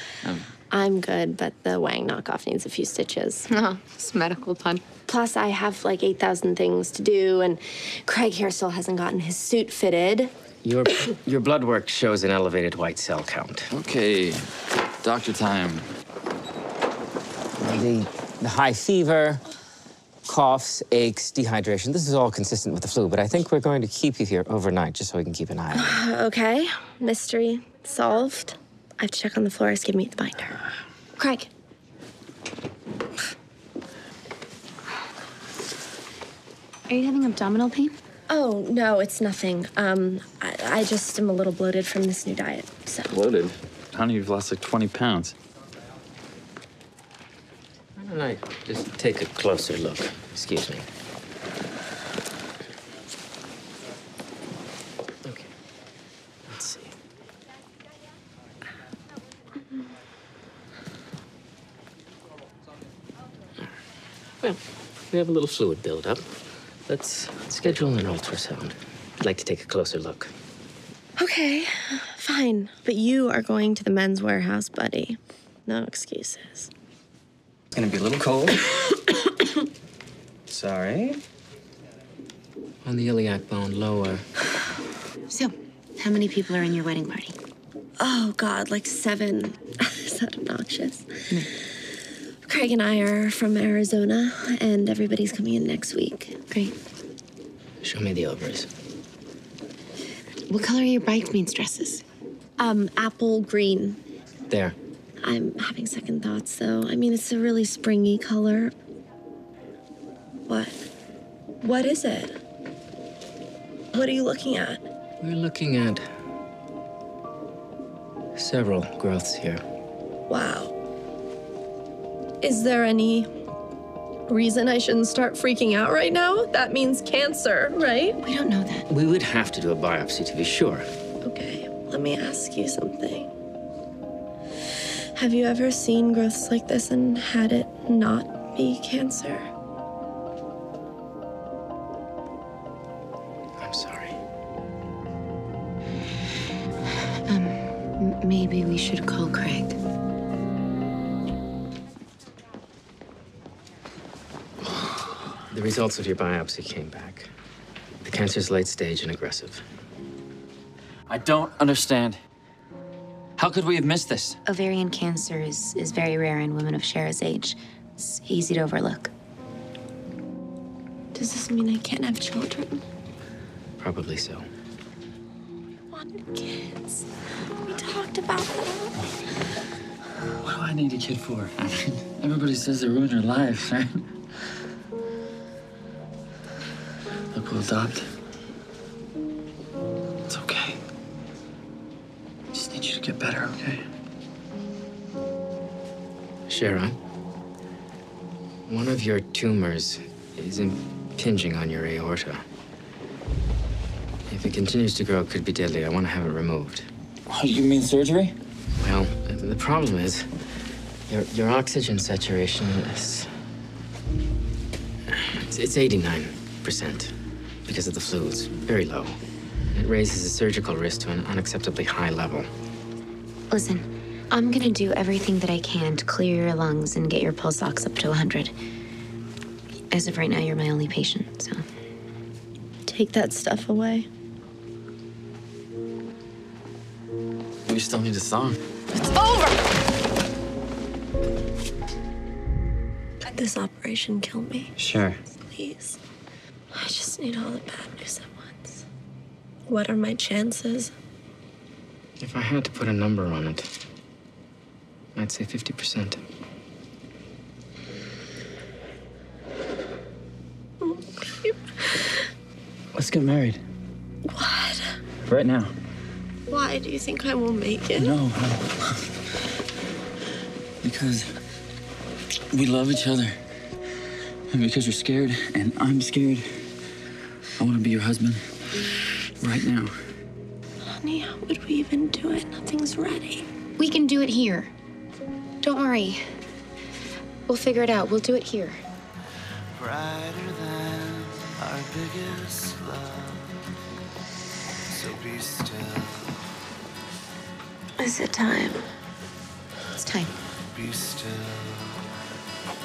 I'm good, but the Wang knockoff needs a few stitches. Oh, it's medical pun. Plus, I have like 8,000 things to do, and Craig here still hasn't gotten his suit fitted. Your, your blood work shows an elevated white cell count. Okay, doctor time. The, the high fever, coughs, aches, dehydration, this is all consistent with the flu, but I think we're going to keep you here overnight just so we can keep an eye on you. Okay, mystery solved. I have to check on the florist. Give me the binder. Craig. Are you having abdominal pain? Oh, no, it's nothing. Um, I, I just am a little bloated from this new diet, so. Bloated. Honey, you've lost like 20 pounds. Don't I just take a closer look? Excuse me. Okay. Let's see. Well, we have a little fluid buildup. Let's schedule an ultrasound. I'd like to take a closer look. Okay, fine. But you are going to the Men's Wearhouse, buddy. No excuses. It's gonna be a little cold. Sorry. On the iliac bone, lower. So, how many people are in your wedding party? Oh, God, like seven. Is that obnoxious? Craig and I are from Arizona, and everybody's coming in next week. Great. Show me the ovaries. What color are your bridesmaids' dresses? Um, apple green. There. I'm having second thoughts, though. I mean, it's a really springy color. What? What is it? What are you looking at? We're looking at several growths here. Wow. Is there any reason I shouldn't start freaking out right now? That means cancer, right? We don't know that. We would have to do a biopsy to be sure. Okay, let me ask you something. Have you ever seen growths like this and had it not be cancer? I'm sorry. Um, m- maybe we should call Craig. The results of your biopsy came back. The cancer's late stage and aggressive. I don't understand. How could we have missed this? Ovarian cancer is, is very rare in women of Shara's age. It's easy to overlook. Does this mean I can't have children? Probably so. I wanted kids. We talked about that. What do I need a kid for? I mean, everybody says they ruin your life, right? Look, we'll adopt. Just need you get better, okay? Shara, one of your tumors is impinging on your aorta. If it continues to grow, it could be deadly. I want to have it removed. Oh, you mean surgery? Well, the problem is your, your oxygen saturation is. It's, it's 89% because of the flu. It's very low. It raises the surgical risk to an unacceptably high level. Listen, I'm gonna do everything that I can to clear your lungs and get your pulse ox up to 100. As of right now, you're my only patient, so. Take that stuff away. We still need a song. It's over! Could this operation kill me? Sure. Please. I just need all the bad news at once. What are my chances? If I had to put a number on it, I'd say 50%. Let's get married. What? Right now. Why do you think I will make it? No, no. because we love each other. And because you're scared and I'm scared, I want to be your husband right now. Honey, how would we even do it? Nothing's ready. We can do it here. Don't worry. We'll figure it out. We'll do it here. brighter than our biggest love. So be still, Is it time? It's time. be still.